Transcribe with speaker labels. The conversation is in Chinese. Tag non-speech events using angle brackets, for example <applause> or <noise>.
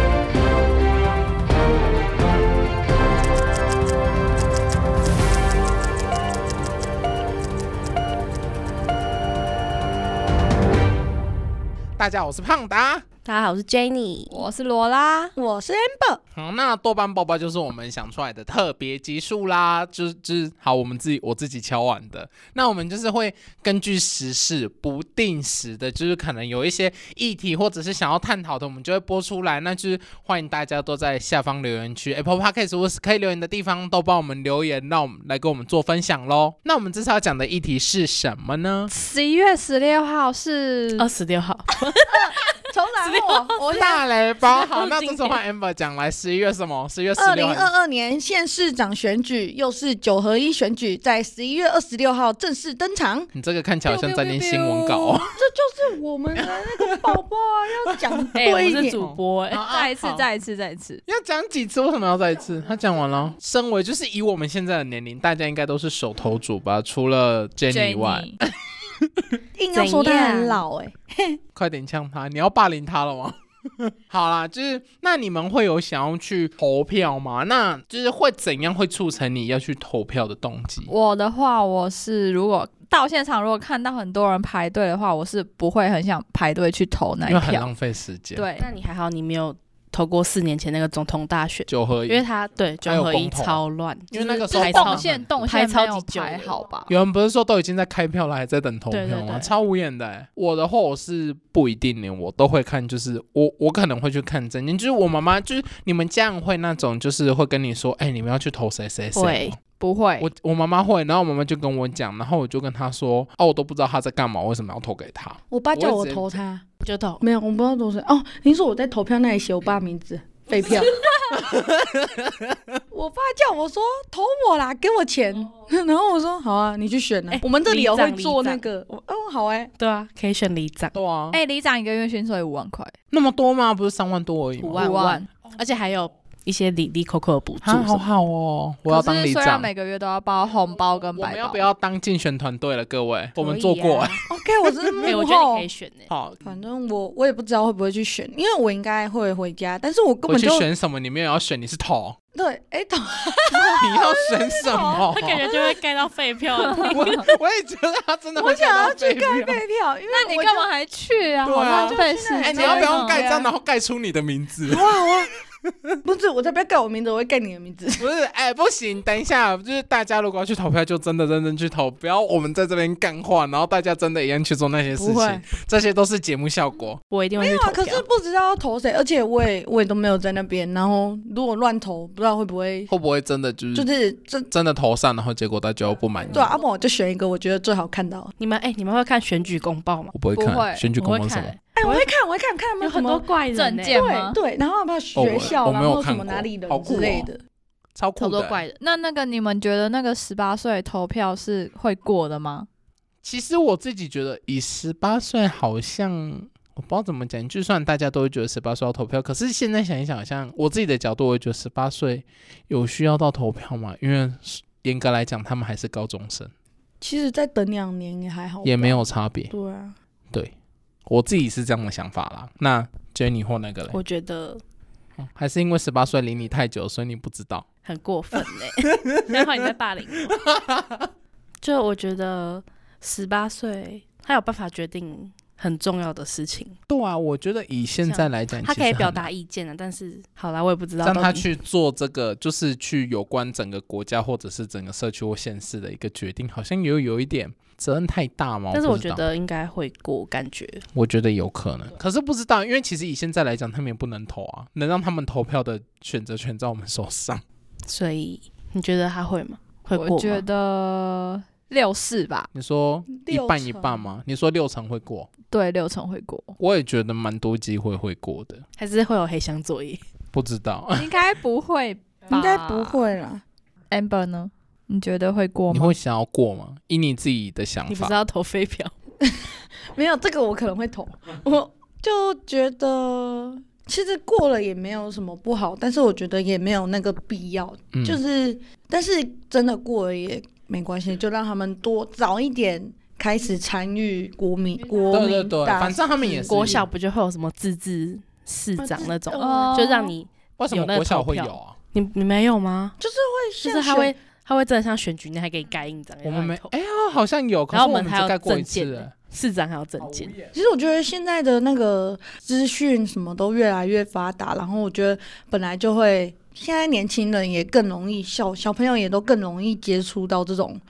Speaker 1: 大家好，我是胖达。
Speaker 2: 大家好，我是 Jenny，
Speaker 3: 我是罗拉，
Speaker 2: 我是 Amber。
Speaker 1: 好，那豆瓣爆爆就是我们想出来的特别集数啦，就是就是好，我们自己我自己敲完的。那我们就是会根据时事不定时的，就是可能有一些议题或者是想要探讨的，我们就会播出来。那就是欢迎大家都在下方留言区 Apple Podcast 或是可以留言的地方都帮我们留言，让我们来跟我们做分享喽。那我们这次要讲的议题是什么呢？
Speaker 3: 十一月十六号是
Speaker 2: 二十六号，
Speaker 3: 从
Speaker 2: <laughs>
Speaker 3: 哪我我
Speaker 1: 大雷包，
Speaker 2: 是
Speaker 1: 好，那这
Speaker 2: 今
Speaker 1: 次
Speaker 2: 天
Speaker 1: 换 Amber 讲来，十一月什么？十一月十
Speaker 4: 二
Speaker 1: 六
Speaker 4: 零二二年县市长选举又是九合一选举，在十一月二十六号正式登场。
Speaker 1: 你这个看起来好像在念新闻稿、哦。
Speaker 4: 这就是我们的那个宝宝啊，要讲
Speaker 2: <laughs> 哎、我
Speaker 4: 对一
Speaker 2: 是
Speaker 4: 点。
Speaker 2: 主播、
Speaker 1: 哦
Speaker 3: <laughs> <laughs> 再
Speaker 2: 哎，
Speaker 3: 一次，
Speaker 1: 好
Speaker 3: 再一次，再一次。
Speaker 1: 要讲几次？为什么要再一次？他讲完了。身为就是以我们现在的年龄，大家应该都是手头主吧，除了 Jenny 以外。
Speaker 3: Jenny
Speaker 4: 硬要说他很老哎、
Speaker 1: 快点呛他！你要霸凌他了吗？ <laughs> 好啦，就是那你们会有想要去投票吗？那就是会怎样会促成你要去投票的动机？
Speaker 3: 我的话，我是如果到现场，如果看到很多人排队的话，我是不会很想排队去投那
Speaker 1: 因为
Speaker 3: 一
Speaker 1: 很
Speaker 3: 票。
Speaker 1: 浪费时间。，
Speaker 3: 对，
Speaker 2: 那你还好，你没有投过四年前那个总统大选，
Speaker 1: 九合一
Speaker 2: 因，为他对
Speaker 1: 还有
Speaker 2: 九合一
Speaker 1: 公投啊
Speaker 2: 超乱，
Speaker 1: 因为那个时
Speaker 2: 就
Speaker 1: 候
Speaker 2: 是排
Speaker 1: 公
Speaker 3: 动
Speaker 2: 超
Speaker 1: 投
Speaker 3: 线动
Speaker 2: 排
Speaker 3: 线
Speaker 2: 超
Speaker 3: 没有
Speaker 2: 级久
Speaker 3: 排
Speaker 2: 的
Speaker 3: 好吧？
Speaker 1: 有人不是说都已经在开票了，还在等投票吗？
Speaker 2: 啊对对对
Speaker 1: 超无言的、欸。我的话，我是不一定连我都会看，就是我我可能会去看证件，就是我妈妈，就是你们家人会那种，就是会跟你说，哎、你们要去投谁谁谁
Speaker 2: 会
Speaker 1: 吗。
Speaker 3: 不会，
Speaker 1: 我我妈妈会，然后我妈妈就跟我讲，然后我就跟她说，哦，我都不知道她在干嘛，为什么要投给她？
Speaker 4: 我爸叫我投他，
Speaker 2: 就投
Speaker 4: 没有，我不知道投谁。哦，您说我在投票那里写我爸名字，废
Speaker 2: <laughs>
Speaker 4: 票。我爸叫我说投我啦，给我钱。 <laughs> 然后我说好啊，你去选啊。
Speaker 2: 哎
Speaker 4: 我们这里有
Speaker 2: 里长
Speaker 4: 会做
Speaker 2: 里长
Speaker 4: 那个，我哦好哎、
Speaker 2: 对啊，可以选里长
Speaker 1: 对啊，
Speaker 3: 哎，里长一个月薪水五万块，
Speaker 1: 那么多吗？不是三万多而已
Speaker 2: 五
Speaker 1: 吗？
Speaker 2: 万
Speaker 3: 五
Speaker 2: 五
Speaker 3: 万
Speaker 2: 万，而且还有一些里里口口的补助
Speaker 1: 啊，
Speaker 2: 什
Speaker 1: 好
Speaker 2: 么。
Speaker 1: 好哦，我要
Speaker 3: 可
Speaker 1: 当
Speaker 3: 是
Speaker 1: 里
Speaker 3: 虽然
Speaker 1: 长。
Speaker 3: 每个月都要包红包跟
Speaker 1: 我
Speaker 3: 白
Speaker 1: 们要
Speaker 3: 包
Speaker 1: 不，要当竞选团队了，各位？我们
Speaker 2: 可以
Speaker 1: 做过、
Speaker 2: 啊
Speaker 1: 哎，
Speaker 4: OK，我是 <laughs>
Speaker 2: 哎、
Speaker 4: 幕
Speaker 2: 我觉得
Speaker 4: 后
Speaker 2: 你可以。选哎、
Speaker 1: 好，
Speaker 4: 反正我我也不知道会不会去选，因为我应该会回家，但是我根
Speaker 1: 我
Speaker 4: 本
Speaker 1: 去
Speaker 4: 就
Speaker 1: 选什么？你们也要选，你是投。
Speaker 4: 对，哎、投
Speaker 1: <laughs> 你要选什么？
Speaker 2: <laughs> <laughs> 他感觉就会盖到废票
Speaker 1: <laughs>
Speaker 2: 了。
Speaker 1: 我我也觉得他真的会
Speaker 4: 我想要
Speaker 1: 到废
Speaker 4: 去
Speaker 1: 票
Speaker 4: 盖废票，因为
Speaker 3: 那你
Speaker 4: 我
Speaker 3: 干嘛还去啊？
Speaker 1: 对
Speaker 3: 好
Speaker 1: 啊
Speaker 3: 浪费时间哦。
Speaker 1: 哎、你要不要盖章，然后盖出你的名
Speaker 4: <laughs>
Speaker 1: 字
Speaker 4: 就？？哇哇，不是，我才不要盖我名字，我会盖你的名字。
Speaker 1: 不是，哎、不行，等一下，就是大家如果要去投票，就真的认真去投，不要我们在这边干话，然后大家真的一样去做那些事
Speaker 2: 不
Speaker 1: 情
Speaker 2: 会，
Speaker 1: 这些都是节目效果。
Speaker 2: <laughs> 我一定会去
Speaker 1: 啊
Speaker 4: <laughs> 哇，
Speaker 2: 投
Speaker 4: 可
Speaker 2: 票
Speaker 4: 是。不知道要投谁，而且我也我也都没有在那边，然后如果乱投，不知道会不会
Speaker 1: 会不会真的就是、
Speaker 4: 就是这
Speaker 1: 真的投上，然后结果大家又不满意？
Speaker 4: 对啊，要不然我就选一个我觉得最好看到。
Speaker 2: 你们哎、你们会看选举公报吗？
Speaker 1: 我不会看
Speaker 3: 不会
Speaker 1: 选举
Speaker 2: 我
Speaker 1: 公
Speaker 2: 会
Speaker 1: 报是什
Speaker 2: 看、
Speaker 1: 么
Speaker 2: 哎，
Speaker 4: 哎、我会看，我会看看有没
Speaker 2: 有
Speaker 4: 有
Speaker 2: 很
Speaker 4: 什
Speaker 2: 多
Speaker 4: 么
Speaker 2: 怪人、
Speaker 3: 证
Speaker 2: 哎
Speaker 3: 件吗
Speaker 4: 对对，然后有没有学
Speaker 1: 哦我
Speaker 4: 校，
Speaker 1: 没
Speaker 4: 然
Speaker 1: 有
Speaker 4: 后什么
Speaker 1: 看过
Speaker 4: 哪里
Speaker 1: 好
Speaker 4: 人
Speaker 1: 酷哦
Speaker 4: 之类的。
Speaker 1: 超
Speaker 2: 超
Speaker 1: 酷
Speaker 2: 多
Speaker 1: 的、
Speaker 2: 怪人。
Speaker 3: 那那个你们觉得那个十八岁投票是会过的吗？
Speaker 1: 其实我自己觉得，以十八岁好像我不知道怎么讲，就算大家都会觉得十八岁要投票，可是现在想一想，好像我自己的角度，我会觉得十八岁有需要到投票吗？因为严格来讲，他们还是高中生，
Speaker 4: 其实再等两年也还好，
Speaker 1: 也没。有差别。
Speaker 4: 对啊，
Speaker 1: 对我自己是这样的想法啦。那 Jenny 或那个嘞，哦
Speaker 2: 我觉得
Speaker 1: 还是因为十八岁离你太久，所以你不知道。
Speaker 2: 很过分呢、欸， <laughs> 然后你在霸凌我。
Speaker 1: <laughs>
Speaker 2: 就我觉得十八岁，他有办法决定很重要的事情，
Speaker 1: 对啊，我觉得以现在来讲，
Speaker 2: 他
Speaker 1: 哎其
Speaker 2: 可以
Speaker 1: 实很
Speaker 2: 表
Speaker 1: 难
Speaker 2: 达意见啊。但是好啦，我也不知道
Speaker 1: 让
Speaker 2: 到
Speaker 1: 他
Speaker 2: 底
Speaker 1: 去做这个，就是去有关整个国家或者是整个社区或县市的一个决定，好像有有一点责任太大嘛。
Speaker 2: 但是我
Speaker 1: 不知
Speaker 2: 觉
Speaker 1: 道，
Speaker 2: 得应该会过，感觉
Speaker 1: 我觉得有可能，可是不知道，因为其实以现在来讲，他们也不能投啊，能让他们投票的选择权在我们手上。
Speaker 2: 所以你觉得他会吗？会过吗
Speaker 3: 我觉得六四吧，
Speaker 1: 你
Speaker 2: <laughs>
Speaker 1: 说一
Speaker 4: 六
Speaker 1: 半一半
Speaker 4: 成
Speaker 1: 吗？你说六成会过，
Speaker 3: 对，六成会
Speaker 1: <laughs>
Speaker 3: 过，
Speaker 1: 我也觉得蛮多机会会过的，
Speaker 2: 还是会有黑箱作业。
Speaker 1: 不知道
Speaker 3: 应该不会吧？
Speaker 4: 应该不。会啦。
Speaker 3: Amber 呢？你觉得会过
Speaker 1: 你
Speaker 3: 吗？
Speaker 1: 会想要过吗？以你自己的想
Speaker 2: 你不
Speaker 1: 法
Speaker 2: 是，要投飞票？
Speaker 4: 没有这个，我可能会投。我就觉得其实过了也没有什么不好，但是我觉得也没有那个必要。
Speaker 1: 嗯
Speaker 4: 就是，但是真的过了也没关系，就让他们多早一点开始参与国民国
Speaker 1: 对
Speaker 4: 民
Speaker 1: 对对，
Speaker 4: 大
Speaker 1: 反正他们也是
Speaker 2: 嗯国小，不就会有什么自治市长那种，
Speaker 3: 哦
Speaker 2: 就让你
Speaker 1: 为什么
Speaker 2: 有那个
Speaker 1: 国小
Speaker 2: 投
Speaker 1: 会
Speaker 2: 票
Speaker 1: 有啊？
Speaker 2: 你你没有吗？
Speaker 4: 就
Speaker 2: 就是他会他会真的像选举那样还给你盖印章，
Speaker 1: 我们没
Speaker 2: 让你投
Speaker 1: 哎呀，好像有，可
Speaker 2: 然
Speaker 1: 是
Speaker 2: 后
Speaker 1: 我
Speaker 2: 我们
Speaker 1: 们
Speaker 2: 还
Speaker 1: 只
Speaker 2: 有
Speaker 1: 盖过一
Speaker 2: 证件
Speaker 1: 次
Speaker 2: 呢
Speaker 1: 哎。
Speaker 2: 市长还有证件，
Speaker 4: 其实我觉得现在的那个资讯什么都越来越发达，然后我觉得本来就会，现在年轻人也更容易小小朋友也都更容易接触到这种，